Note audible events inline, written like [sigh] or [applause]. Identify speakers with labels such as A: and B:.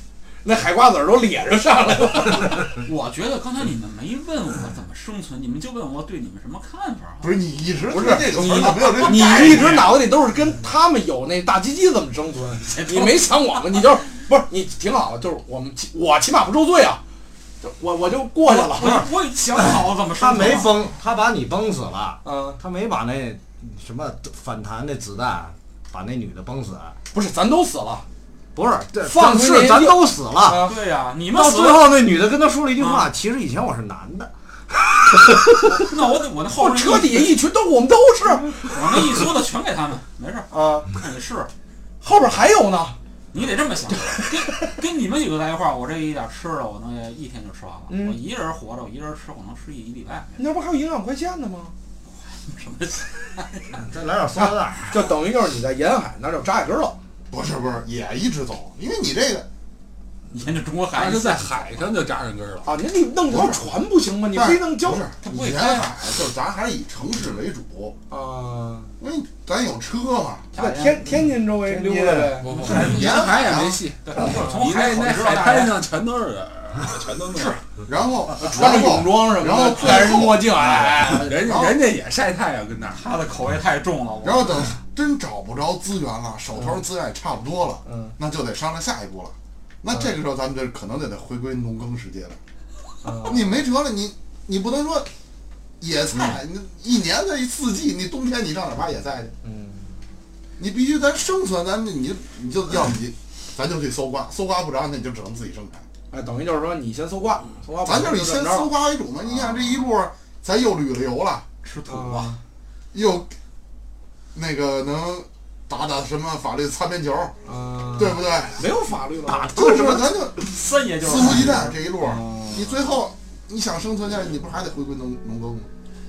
A: 那海瓜子儿都咧着上来了。
B: 我觉得刚才你们没问我怎么生存，你们就问我对你们什么看法啊。
C: 不是你一
A: [laughs]
C: 直
A: 不是
C: 对这个词儿就没有这个
A: 你
C: 概
A: 一
C: 念
A: 直脑子里都是跟他们有那大鸡鸡怎么生
B: 哎
A: 存，你没想我们，你就是不是你挺好的，就是我们起我起码不受罪啊，就我我就过去了，
B: 我我想好怎么生
D: 他
B: 存了啊
D: 没崩，他把你崩死了，
A: 嗯。
D: 他没把那什么反弹那子弹把那女的崩死，
A: 不是，咱都死了
D: 不是，这
A: 放
D: 但是
A: 心
D: 咱都死了。
A: 啊！
B: 对呀、你们
D: 到
B: 死
D: 最后，那女的跟他说了一句话：“其实以前我是男的。
B: 那我得我那后
A: 我
B: 边
A: 车底下一群都我们都是
B: 我那一梭子全给他们，没事儿，
A: 啊，
B: 看你是，
A: 后边还有呢，
B: 你得这么想，跟跟你们几个在一块儿，我这一点吃的，我能一天就吃完了。
A: 嗯
B: 我一人活着，我一人吃，我能吃一礼拜，
A: 那不还有营养快线呢吗？
B: 什么
D: 再来点塑料 [laughs] 袋，
A: 就等于就是你在沿海那就扎一根了，
C: 不是不是也一直走，因为你这个
B: 以前这中国孩
E: 它
B: 子
E: 是在海上啊就扎上根儿了。
A: 啊！你你弄条船不行吗？你非弄交
C: 不是
B: 他不会
C: 沿
B: 开
C: 海，就是咱还是以城市为主，
A: 啊？
C: 因为咱有车嘛。
A: 在天天津周围溜达呗，
E: 不不
C: 是，沿
E: 哎沿
C: 海
E: 海
C: 啊
E: 也没戏。
B: 对，就是从
E: 你
B: 海
E: 那
B: 口
E: 那
B: 知道
E: 海
B: 大
E: 滩
B: 家
E: 上全都是人儿，全都是。
C: 然后
A: 穿着泳
C: 然后
A: 装什么的，
C: 然后
A: 戴着墨镜，哎，哎
E: 人
C: 然后
E: 人家也晒太阳，跟那儿
B: 他的口味太重了，我
C: 然后等真找不着资源了，手头资源也差不多了，
A: 嗯
C: 那就得商量下一步了。那这个时候咱们就可能得得回归农耕世界了。
A: 啊
C: 你没辙了，你你不能说野菜，你一年的四季，你冬天你上哪儿挖野菜去？
A: 嗯，
C: 你必须咱生存，咱们你就你就要你，咱就去搜刮，搜刮不着，那你就只能自己生产。
A: 哎，等于就是说你先搜刮，搜刮
C: 咱
A: 就
C: 就是以嗯先搜刮为主嘛。你想这一路，咱又旅了游了，
B: 吃土啊，
A: 啊
C: 又那个能打打什么法律擦边球，
A: 啊，
C: 对，不对？
A: 没有法律了，
C: 嗯就是咱就
B: 三爷就是
C: 肆无忌惮这一嗯路，
A: 啊
C: 你最后你想生存下去，你不是还得回归农农耕吗？